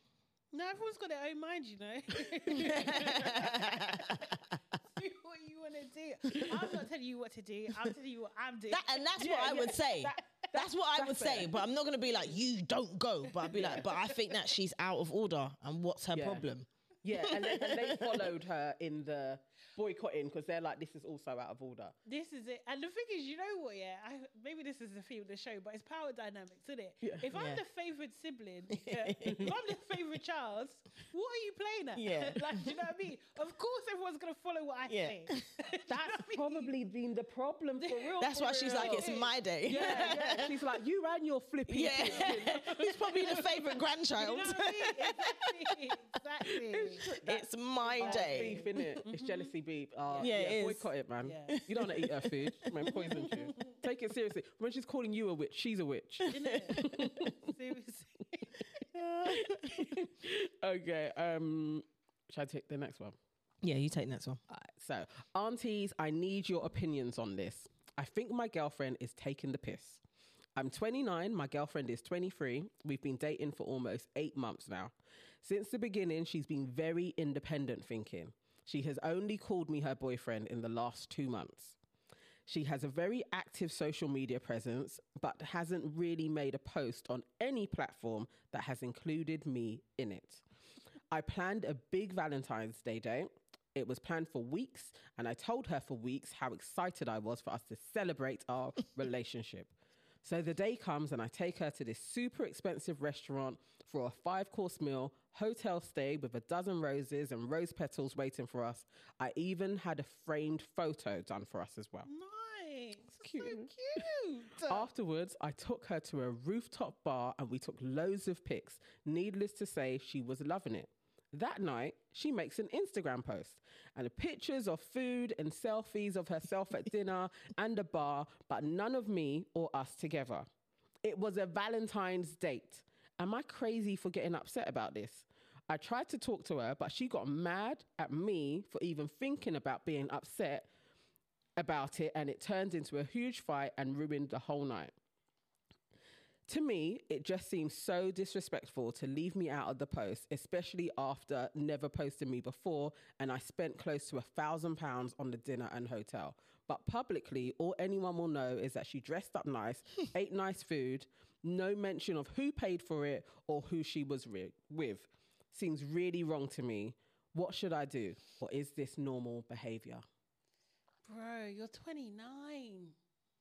No, everyone's got their own mind, you know. that Do what you want to do. I'm not telling you what to do. I'm telling you what I'm doing. and that's what I would say. that's what I would say. But I'm not gonna be like you don't go. But I'd be like, but I think that she's out of order. And what's her Yeah. problem? Yeah, and they, and they followed her in the boycotting because they're like, this is also out of order. This is it. And the thing is, you know what? Yeah, I, maybe this is the theme of the show, but it's power dynamics, isn't it? Yeah. If I'm Yeah. the favorite sibling, yeah, if I'm the favorite child, what are you playing at? Yeah. like, do you know what I mean? Of course, everyone's gonna follow what I Yeah. say. Do you know what I That's mean? probably been the problem for real. That's for why she's like, real. it's my day. Yeah, yeah. She's like, you ran your flipping. Yeah. Yeah. He's probably the favorite You grandchild. know what I mean? Exactly. exactly. it's my day. Beef, innit? It's jealousy beef. Uh, Yeah, yeah, it is. boycott it, man. Yeah. You don't want to eat her food. Man poisoned you. Take it seriously. When she's calling you a witch, she's a witch. Isn't it? Seriously. okay. Um, should I take the next one? Yeah, you take next one. So, aunties, I need your opinions on this. I think my girlfriend is taking the piss. I'm 29, my girlfriend is 23. We've been dating for almost eight months now. Since the beginning, she's been very independent thinking. She has only called me her boyfriend in the last two months. She has a very active social media presence, but hasn't really made a post on any platform that has included me in it. I planned a big Valentine's Day date. It was planned for weeks, and I told her for weeks how excited I was for us to celebrate our relationship. So the day comes, and I take her to this super expensive restaurant for a five course meal, hotel stay with a dozen roses and rose petals waiting for us. I even had a framed photo done for us as well. Nice. That's So Cute. cute. Afterwards, I took her to a rooftop bar and we took loads of pics. Needless to say, she was loving it. That night, she makes an Instagram post and the pictures of food and selfies of herself at dinner and a bar, but none of me or us together. It was a Valentine's date. Am I crazy for getting upset about this? I tried to talk to her, but she got mad at me for even thinking about being upset about it and it turned into a huge fight and ruined the whole night. To me, it just seems so disrespectful to leave me out of the post, especially after never posting me before and I spent close to a thousand pounds on the dinner and hotel. But publicly, all anyone will know is that she dressed up nice, ate nice food, no mention of who paid for it or who she was ri- with. Seems really wrong to me. What should I do? Or is this normal behavior? Bro, you're 29.